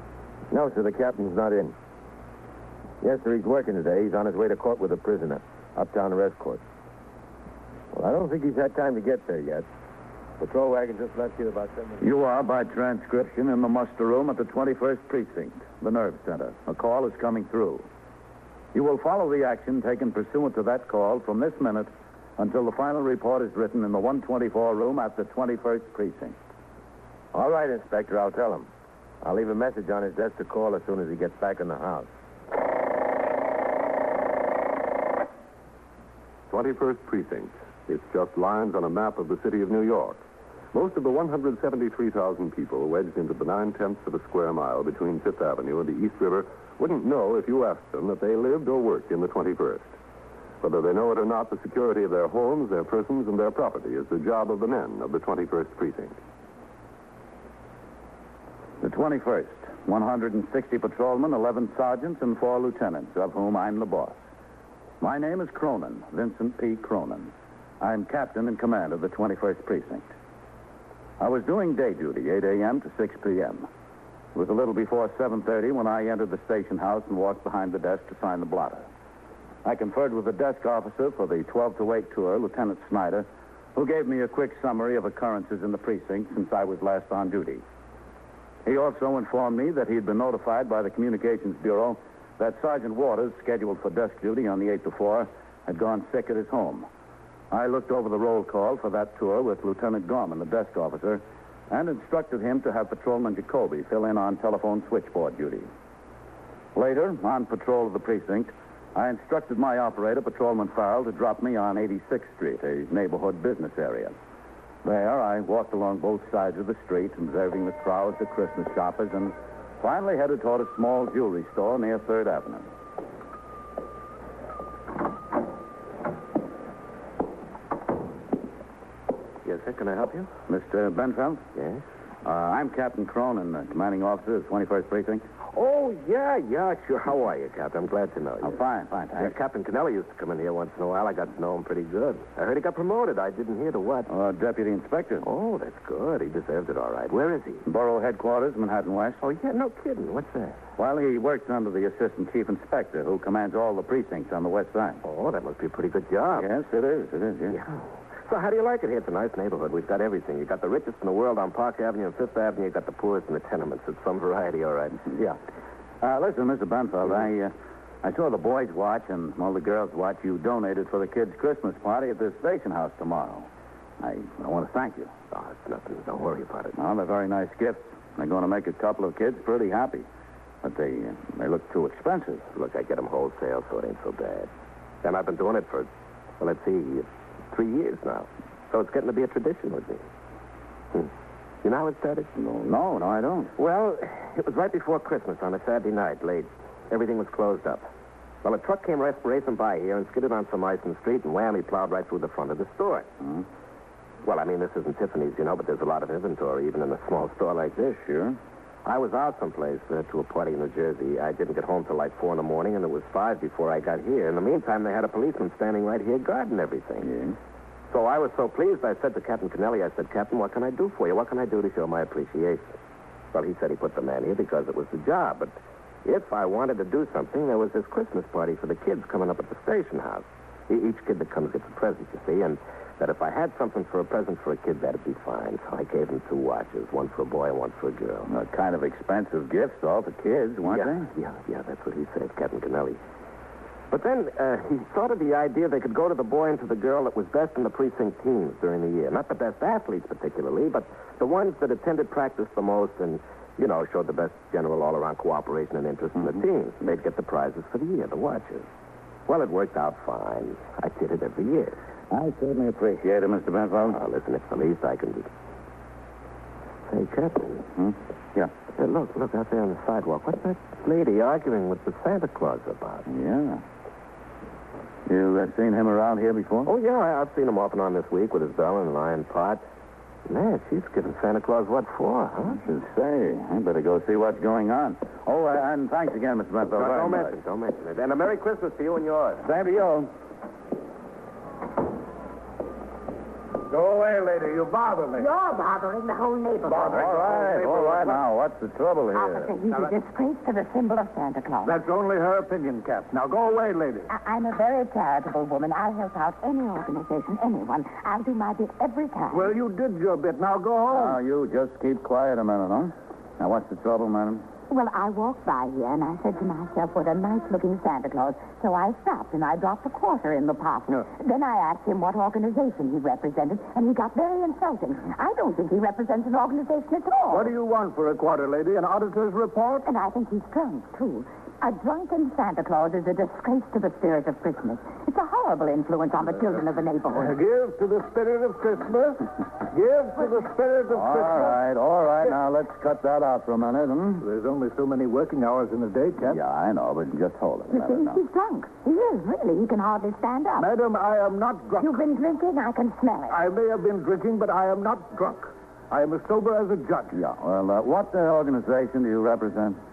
No, sir, the captain's not in. Yes, sir, he's working today. He's on his way to court with a prisoner, uptown arrest court. Well, I don't think he's had time to get there yet. Patrol wagon just left here about seven minutes. You are, by transcription, in the muster room at the 21st Precinct, the nerve center. A call is coming through. You will follow the action taken pursuant to that call from this minute until the final report is written in the 124 room at the 21st Precinct. All right, Inspector, I'll tell him. I'll leave a message on his desk to call as soon as he gets back in the house. 21st Precinct. It's just lines on a map of the city of New York. Most of the 173,000 people wedged into the nine tenths of a square mile between Fifth Avenue and the East River wouldn't know if you asked them that they lived or worked in the 21st. Whether they know it or not, the security of their homes, their persons, and their property is the job of the men of the 21st Precinct. The 21st, 160 patrolmen, 11 sergeants, and four lieutenants, of whom I'm the boss. My name is Cronin, Vincent P. Cronin. I'm captain in command of the 21st Precinct. I was doing day duty, 8 a.m. to 6 p.m. It was a little before 7.30 when I entered the station house and walked behind the desk to sign the blotter. I conferred with the desk officer for the 12 to 8 tour, Lieutenant Snyder, who gave me a quick summary of occurrences in the precinct since I was last on duty. He also informed me that he had been notified by the Communications Bureau that Sergeant Waters, scheduled for desk duty on the 8 to 4, had gone sick at his home. I looked over the roll call for that tour with Lieutenant Gorman, the desk officer, and instructed him to have Patrolman Jacoby fill in on telephone switchboard duty. Later, on patrol of the precinct, I instructed my operator, Patrolman Farrell, to drop me on 86th Street, a neighborhood business area. There, I walked along both sides of the street, observing the crowds of Christmas shoppers, and finally headed toward a small jewelry store near Third Avenue. Yes, sir. Can I help you? Mr. Benfeld? Yes. Uh, I'm Captain Cronin, the commanding officer of 21st Precinct. Oh, yeah, yeah, sure. How are you, Captain? I'm glad to know you. Oh, fine, fine, Yeah, thanks. Captain Canelli used to come in here once in a while. I got to know him pretty good. I heard he got promoted. I didn't hear to what. Uh, Deputy Inspector. Oh, that's good. He deserves it all right. Where is he? Borough headquarters, Manhattan West. Oh, yeah, no kidding. What's that? Well, he works under the assistant chief inspector, who commands all the precincts on the west side. Oh, that must be a pretty good job. Yes, it is. It is, yes. Yeah. So how do you like it here? It's a nice neighborhood. We've got everything. You got the richest in the world on Park Avenue and Fifth Avenue. You got the poorest in the tenements. It's some variety, all right. Yeah. Uh, listen, Mr. Benfeld, I, uh, I saw the boys' watch and, well, the girls' watch you donated for the kids' Christmas party at the station house tomorrow. I, I want to thank you. Oh, it's nothing. Don't worry about it. Well, they're very nice gifts. They're going to make a couple of kids pretty happy. But they, uh, they look too expensive. Look, I get them wholesale, so it ain't so bad. And I've been doing it for, well, let's see, three years now. So it's getting to be a tradition with me. Hmm. You know how it started? No, no, I don't. Well, it was right before Christmas on a Saturday night, late. Everything was closed up. Well, a truck came ra- racing by here and skidded on some ice in the street, and whammy plowed right through the front of the store. Hmm. Well, I mean, this isn't Tiffany's, you know, but there's a lot of inventory even in a small store like this. Sure. I was out someplace uh, to a party in New Jersey. I didn't get home till like four in the morning, and it was five before I got here. In the meantime, they had a policeman standing right here guarding everything. Yeah. So I was so pleased, I said to Captain Kennelly, I said, Captain, what can I do for you? What can I do to show my appreciation? Well, he said he put the man here because it was the job, but if I wanted to do something, there was this Christmas party for the kids coming up at the station house. E- Each kid that comes gets a present, you see, and that if I had something for a present for a kid, that'd be fine. So I gave him two watches, one for a boy and one for a girl. Uh, kind of expensive gifts, all for kids, weren't yeah, Yeah, yeah, that's what he said, Captain Canelli. But then uh, he thought of the idea they could go to the boy and to the girl that was best in the precinct teams during the year. Not the best athletes particularly, but the ones that attended practice the most and, you know, showed the best general all-around cooperation and interest Mm-hmm. in the teams. They'd get the prizes for the year, the watches. Well, it worked out fine. I did it every year. they? I certainly appreciate it, Mr. Benfeld. Oh, listen, it's the least I can do. Say, Captain. Hmm? Yeah. Hey, look, look out there on the sidewalk. What's that lady arguing with the Santa Claus about? Yeah. You uh, seen him around here before? Oh, yeah, I, I've seen him off and on this week with his bell and lion pot. Man, she's giving Santa Claus what for, huh? I should say. I better go see what's going on. Oh, uh, and thanks again, Mr. Benfeld. No, very don't much. mention it, don't mention it. And a Merry Christmas to you and yours. Same to you. Go away, lady. You bother me. You're bothering the whole neighborhood. All right, all right. Now, what's the trouble Officer, here? he's a disgrace to the symbol of Santa Claus. That's only her opinion, Cap. Now go away, lady. I- I'm a very charitable woman. I'll help out any organization, anyone. I'll do my bit every time. Well, you did your bit. Now go home. Now, you just keep quiet a minute, huh? Now, what's the trouble, madam? Well, I walked by here and I said to myself, what a nice looking Santa Claus. So I stopped and I dropped a quarter in the pot. Then I asked him what organization he represented, and he got very insulting. I don't think he represents an organization at all. What do you want for a quarter, lady? An auditor's report? And I think he's drunk, too. A drunken Santa Claus is a disgrace to the spirit of Christmas. It's a horrible influence on the children of the neighborhood. Oh, Give to the spirit of Christmas. Give to the spirit of All Christmas. right, all right. Now, let's cut that out for a minute, hmm? There's only so many working hours in a day, Cap. Yeah, I know, but just hold it a You minute see, now. he's drunk. He is, really. He can hardly stand up. Madam, I am not drunk. You've been drinking. I can smell it. I may have been drinking, but I am not drunk. I am as sober as a judge. Yeah, well, uh, what uh, organization do you represent?